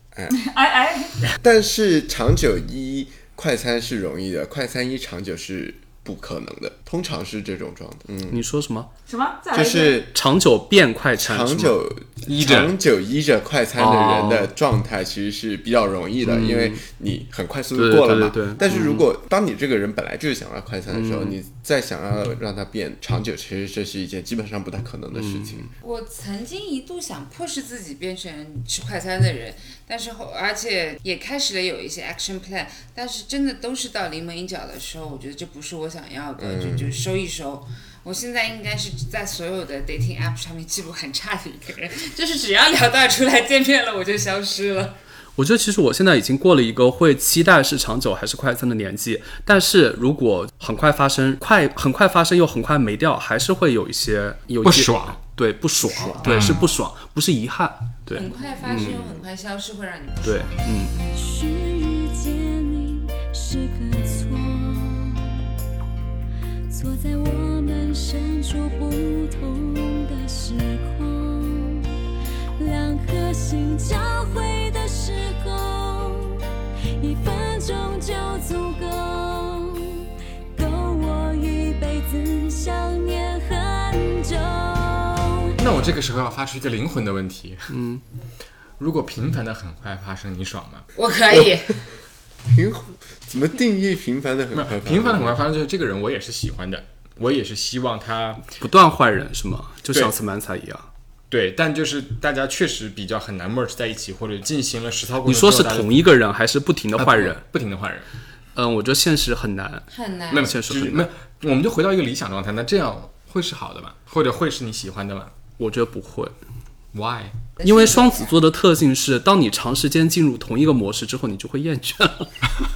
哎哎，但是长久一快餐是容易的，快餐一长久是不可能的，通常是这种状态。嗯，你说什么？什么？再来就一遍是长久变快餐是长吗久依着长久依着快餐的人的状态其实是比较容易的，因为你很快速地过了嘛。对对对对但是如果当你这个人本来就是想要快餐的时候，你再想要让它变长久，其实这是一件基本上不太可能的事情。我曾经一度想迫使自己变成吃快餐的人，但是后而且也开始了有一些 action plan，但是真的都是到临门一脚的时候，我觉得这不是我想要的，嗯就就收一收。我现在应该是在所有的 dating app 上面记录很差的一个人，就是只要聊到出来见面了，我就消失了。我觉得其实我现在已经过了一个会期待是长久还是快餐的年纪，但是如果很快发生，快很快发生又很快没掉，还是会有一些有一不些爽，对不爽，对是不爽，不是遗憾，对很快发嗯生又很快消失，会让你不对爽。，嗯。是遇见你是个错，错在我们身处不同的时空，两颗心交汇的时候，一分钟就足够，够我一辈子想念很久。那我这个时候要发出一个灵魂的问题，嗯，如果频繁的很快发生，你爽吗？我可以， 平怎么定义平凡的很没快有，？频繁的很快发生就是这个人我也是喜欢的，我也是希望他不断换人是吗？就对像斯曼才一样，对，但就是大家确实比较很难 merge 在一起，或者进行了实操过你程说是之后大家同一个人还是不停的换人啊？不停的换人，嗯，我觉得现实很难。很难没。有，确实就是很没有，我们就回到一个理想状态，那这样会是好的吗？或者会是你喜欢的吗我觉得不会， ？Why？因为双子座的特性是，当你长时间进入同一个模式之后，你就会厌倦了。